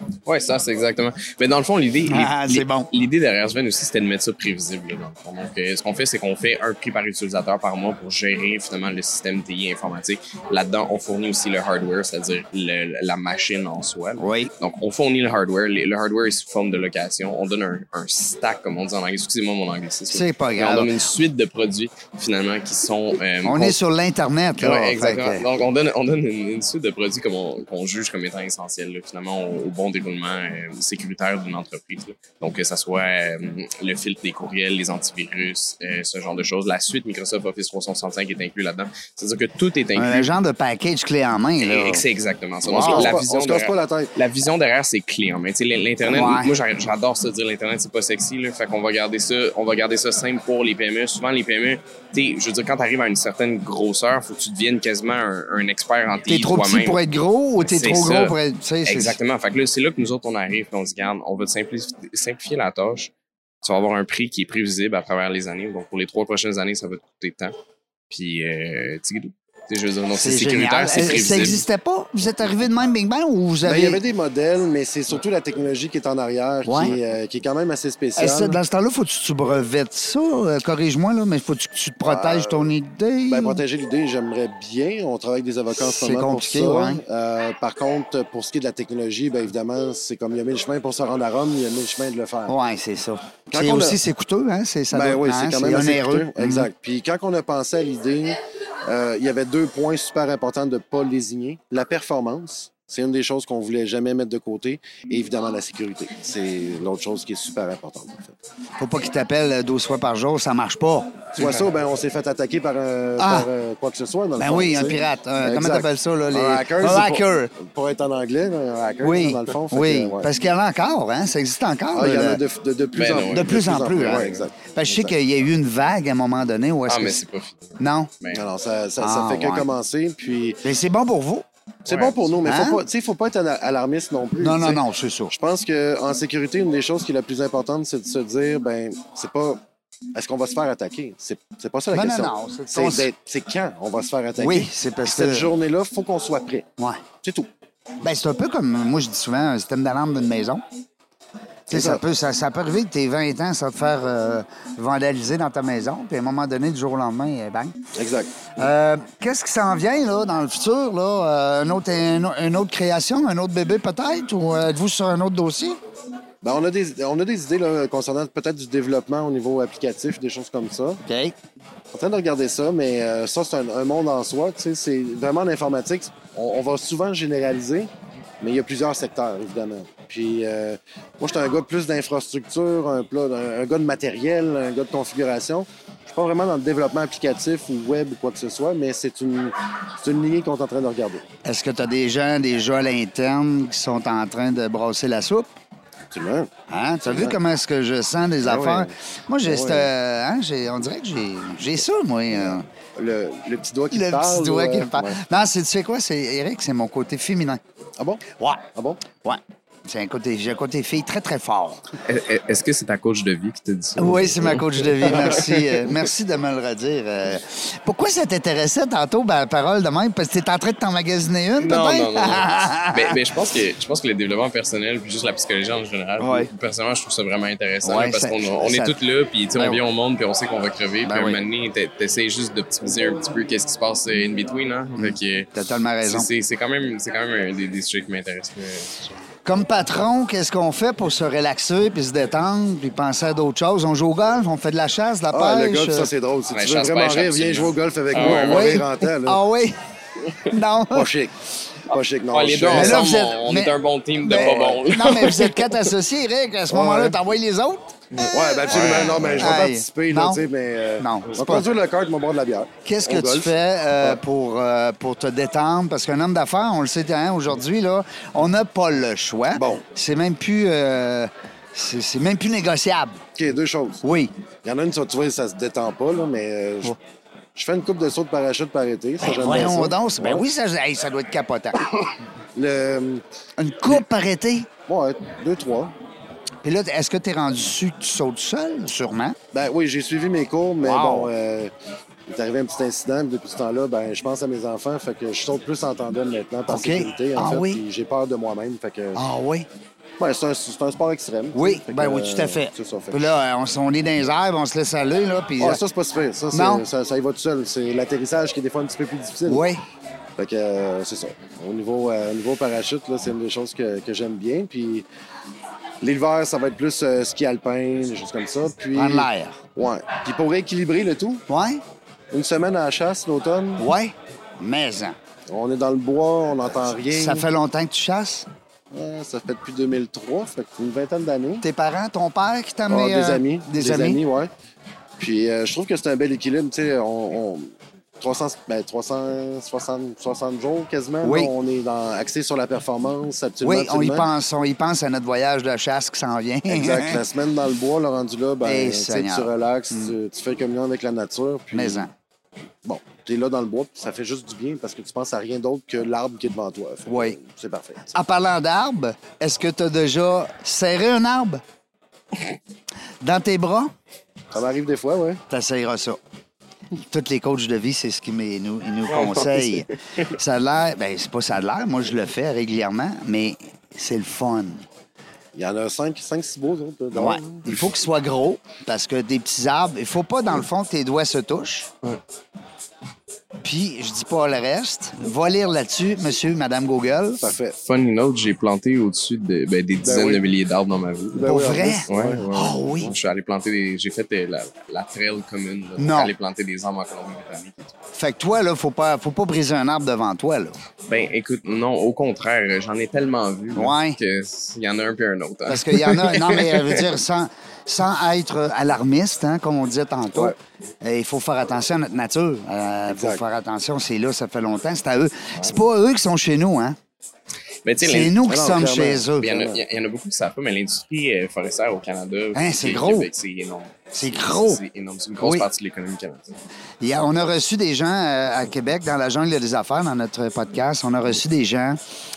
Ouais, ça, c'est exactement. Mais dans le fond, l'idée. Ah, l'idée- c'est bon. L'idée derrière Sven aussi, c'était de mettre ça prévisible. là, dans le fond. Donc, euh, ce qu'on fait, c'est qu'on fait un prix par utilisateur par mois pour gérer finalement le système TI informatique. Là-dedans, on fournit aussi le hardware, c'est-à-dire le- la machine en soi. là. Oui. Donc, on fournit le hardware. Les- Le hardware est sous forme de location. On donne un, un stack, comme on dit en anglais. Excusez-moi mon anglicisme. C'est pas Mais grave. On donne une suite de produits, finalement, qui sont. euh, On est sur l'Internet, là. Ouais, fait exactement. que- Ah, Donc, on donne, on donne une, une suite de produits comme on- qu'on juge comme étant essentiels, là, finalement, au, au bon déroulement euh, sécuritaire d'une entreprise. là. Donc, que ce soit euh, le filtre des courriels, les antivirus, euh, ce genre de choses. La suite Microsoft Office 365 est inclue là-dedans. C'est-à-dire que tout est Un inclus. genre de package clé en main, là. Et- et C'est exactement ça. On se Donc, casse la pas- vision on se casse derrière- pas la tête. la vision derrière, c'est clé en main. Tu sais, L'Internet, Ouais. moi, j'a- j'adore ça dire l'Internet, c'est pas sexy. Là, fait qu'on va garder ça, on va garder ça simple pour les PME. Souvent, les PME, tu sais, je veux dire, quand t'arrives à une certaine grosseur, faut que tu deviennes quasiment un, un expert en TI T'es trop petit toi-même. pour être gros ou t'es C'est trop ça. gros pour être. tu sais, c'est- Exactement. Fait que là, c'est là que nous autres, on arrive puis on se garde. On va te simplifi- simplifier la tâche. Tu vas avoir un prix qui est prévisible à travers les années. Donc, pour les trois prochaines années, ça va te coûter tant. Puis, euh, tu sais, Tu sais, Je veux dire, non, c'est C'est génial. sécuritaire, c'est Euh, Ça prévisible. n'existait pas? Vous êtes arrivé de même, bing bang, ou vous Ben, avez... il y avait des modèles, mais c'est surtout la technologie qui est en arrière, Ouais. qui, est, euh, qui est quand même assez spéciale. Est-ce que dans ce temps-là, faut que tu te brevettes ça? Euh, Corrige-moi, là, mais faut que tu te protèges ton idée? Ben, ou- protéger l'idée, j'aimerais bien. On travaille avec des avocats en ce C'est moment compliqué, pour ça. ouais. Euh, par contre, pour ce qui est de la technologie, ben, évidemment, c'est comme il y a mille chemins pour se rendre à Rome, il y a mille chemins de le faire. Ouais, c'est ça. Quand C'est on a- aussi, c'est coûteux, hein? C'est, ça Ben doit- oui, hein, c'est quand même assez onéreux. Mhm. coûteux. Exact. Puis quand on a pensé à l'idée, euh, il y avait deux points super importants de ne pas lésigner. La performance, c'est une des choses qu'on voulait jamais mettre de côté. Et évidemment, la sécurité. C'est l'autre chose qui est super importante. en fait. Mhm. Faut pas qu'ils t'appellent 12 fois par jour, ça marche pas. Soit ça, ben, on s'est fait attaquer par, euh, Ah! par, euh, quoi que ce soit. Dans le Ben fond, oui, tu un sais. pirate. un- Exact. comment t'appelles ça, là? Les... Un hacker, c'est Un hacker. Pour, pour être en anglais, là, un hacker, Oui, dans le fond. fait oui. que, ouais. parce qu'il y en a encore, hein? Ça existe encore. Ah, il y en là. a de, de- de plus Ben en non, plus. De plus en plus. hein. ouais, exact. Parce que je sais Exact. qu'il y a eu une vague à un moment donné où est-ce Ah, que mais c'est- c'est pas fini. Non. Mais- Non, non, ça, ça, Ah, ça fait que ouais. commencer. Puis Mais c'est bon pour vous. c'est Ouais. bon pour nous, mais Hein? faut pas, tu sais, faut pas être ana- alarmiste non plus. Non, tu non, sais. non, c'est ça. Je pense qu'en sécurité, une des choses qui est la plus importante, c'est de se dire, ben, c'est pas. Est-ce qu'on va se faire attaquer? C'est c'est pas ça la Ben Non, non, question. non, c'est- C'est on s- d'être- c'est quand on va se faire attaquer. Oui, c'est parce Cette que- journée-là, il faut qu'on soit prêt. Ouais. C'est tout. Ben, c'est un peu comme, moi, je dis souvent, un système d'alarme d'une maison. Tu sais, ça ça. peut, ça, ça peut arriver que t'es 20 ans, ça va te faire euh, vandaliser dans ta maison, puis à un moment donné, du jour au lendemain, euh, bang. Exact. Euh, Qu'est-ce qui s'en vient, là, dans le futur, là? Euh, un autre, un o- une autre création, un autre bébé, peut-être? Ou euh, êtes-vous sur un autre dossier? Ben, on, a des, on a des idées là, concernant peut-être du développement au niveau applicatif, des choses comme ça. OK. en train de regarder ça, mais euh, ça, c'est un, un monde en soi. tu sais, C'est vraiment l'informatique. On, on va souvent généraliser, mais il y a plusieurs secteurs, évidemment. Puis, euh, moi, j'étais un gars plus d'infrastructure, un, plat- un- un gars de matériel, un gars de configuration. Je suis pas vraiment dans le développement applicatif ou web ou quoi que ce soit, mais c'est une, c'est une lignée qu'on est en train de regarder. Est-ce que tu as des gens déjà à l'interne qui sont en train de brasser la soupe? Absolument. Hein? Tu as vu comment est-ce que je sens des Ah affaires? oui. Moi, j'ai, Ah oui. cette, euh, hein, j'ai- on dirait que j'ai, j'ai ça, moi. euh, Le, le petit doigt qui le parle. petit doigt euh, qui me parle. ouais. Non, c'est, tu sais quoi, c'est, Eric, c'est mon côté féminin. Ah bon? Ouais. Ah bon? Ouais. C'est un côté, j'ai un côté fille très, très fort. Est- est- Est-ce que c'est ta coach de vie qui te dit ça? Oui, c'est ma coach de vie. Merci, euh, merci de me le redire. Euh, pourquoi ça t'intéressait tantôt, ben, la parole de même? Parce que t'es en train de t'emmagasiner une, Non, peut-être? non, non. non. mais, mais je pense que je pense que le développement personnel puis juste la psychologie en général. Ouais. Personnellement, je trouve ça vraiment intéressant Ouais, là, parce ça- qu'on on ça- est tous là puis tu sais, Ben on oui. vient au monde puis on sait qu'on va crever Ben puis oui. un moment donné, t'es- t'essayes juste d'optimiser un petit peu qu'est-ce qui se passe euh, in between hein. Fait que, euh, Mm. T'as tellement raison. c'est- C'est c'est quand même c'est quand même un des, des sujets qui m'intéressent. Euh, là. Comme patron, qu'est-ce qu'on fait pour se relaxer, puis se détendre, puis penser à d'autres choses? On joue au golf, on fait de la chasse, de la Ah, le pêche. golf, euh, ça, c'est drôle. Si Ouais, tu veux chasse-pêche, vraiment rire, viens absolument. jouer au golf avec ben, Ah moi. ouais, on va oui. rire en temps, là. Ah oui? non. Pas chic. Pas chic, non. Ouais, les Je- deux Mais là, ensemble, vous êtes- on, on mais- est un bon team de Ben, pas bon. là. non, mais vous êtes quatre associés, Eric. À ce moment-là, ouais. t'envoies les autres? Ouais, ben absolument. Non, mais je vais Aïe. participer, là, Non. tu sais, mais. euh, Non, On c'est va pas- conduire le kart, on va boire de la bière. Qu'est-ce Au que tu golf. fais euh, pour, euh, pour te détendre? Parce qu'un homme d'affaires, on le sait hein, aujourd'hui, là, on n'a pas le choix. Bon. C'est même plus... euh, c'est c'est même plus négociable. OK, deux choses. Oui. Il y en a une, tu vas- tu vois, ça se détend pas, là, mais. euh, je... je fais une coupe de saut de parachute par été. Ça, Ben, j'aime bien voyons ça. donc. c'est- Ben Ouais. oui, ça, hey, ça doit être capotant. Le... euh, Une coupe par été. Ouais, deux, trois. Puis là, est-ce que t'es rendu su que tu sautes seul? Sûrement. Ben oui, j'ai suivi mes cours, mais Wow. bon, euh, il est arrivé un petit incident. puis Depuis ce temps-là, ben, je pense à mes enfants. Fait que je saute plus en tandem maintenant par OK. sécurité. En Ah fait, oui. puis J'ai peur de moi-même. Fait que Ah oui? ben, c'est un, c'est un sport extrême. Oui, Fait que, ben oui, tout à euh, fait. c'est ça, fait que- Puis là, on, s- on est dans les airs, on se laisse aller, là, puis... euh, Ah, ça, c'est pas super. Ça, c'est- Non. ça, ça y va tout seul. C'est l'atterrissage qui est des fois un petit peu plus difficile. oui. Fait que euh, c'est ça. Au niveau, euh, au niveau parachute, là, c'est une des choses que, que j'aime bien. Puis l'hiver, ça va être plus euh, ski alpin, des choses comme ça. Puis, Prendre l'air. Ouais. Puis pour équilibrer le tout, Ouais? une semaine à la chasse l'automne, Ouais? Maison. on est dans le bois, on n'entend rien. Ça fait longtemps que tu chasses? Euh, ça fait depuis 2003, fait que une vingtaine d'années. Tes parents, ton père qui t'a Ah, mis, des euh, amis. Des, amis. ouais. Puis euh, je trouve que c'est un bel équilibre. Tu sais, on, on- 300, ben, 360 60 jours quasiment. Oui. là, on est dans, axé sur la performance, absolument. Oui, on y absolument. pense, on y pense à notre voyage de chasse qui s'en vient. Exact. La semaine dans le bois, le rendu là, Eh, ben, tu sais, Seigneur. Mm. hein. tu relaxes, tu, tu fais communion avec la nature. Puis, Maison. Bon, t'es là dans le bois, puis ça fait juste du bien parce que tu penses à rien d'autre que l'arbre qui est devant toi. Fait que, Oui. euh, C'est parfait. tu sais. En parlant d'arbres, est-ce que tu as déjà serré un arbre dans tes bras? Ça m'arrive des fois, ouais. T'essayeras ça. Tous les coachs de vie, c'est ce qu'ils m'est- nous, ils nous conseillent. ça a l'air, ben, c'est pas ça a l'air, moi je le fais régulièrement, mais c'est le fun. Il y en a 5, 6 beaux autres. dedans. Ouais. Il faut qu'il soit gros, parce que des petits arbres, il faut pas, dans le fond, que tes doigts se touchent. Puis, je dis pas le reste. Va lire là-dessus, monsieur, madame Google. Parfait. Fun note, j'ai planté au-dessus de, ben, des dizaines oui. de milliers d'arbres dans ma vie. Ben Pour oui, en vrai? plus. Ouais, ouais, ouais. Ah oui. Je suis allé planter des. J'ai fait euh, la, la trail commune. Là, Non. Pour aller planter des arbres en Colombie-Britannique. et tout. Fait que toi, là, faut pas, faut pas briser un arbre devant toi, là. Ben, écoute, non, au contraire, euh, j'en ai tellement vu. là, Ouais. Que s- il y en a un puis un autre. hein. Parce qu'il y en a. Non, mais je veux dire, sans, sans être alarmiste, hein, comme on disait tantôt, Ouais. eh, il faut faire attention à notre nature. Il faut Exact. faire attention, c'est là, ça fait longtemps, c'est à eux. C'est pas eux qui sont chez nous, hein. Mais tu sais, C'est les- nous qui Ah non, sommes clairement. chez eux. Il y, en a, il y en a beaucoup qui savent pas, mais l'industrie euh, forestière au Canada. Hein, au c'est Québec, gros. C'est énorme. C'est gros. C'est énorme. C'est une grosse Oui. partie de l'économie canadienne. Il y a- euh, on a reçu des gens euh, à Québec, dans la jungle des affaires, dans notre podcast. On a reçu des gens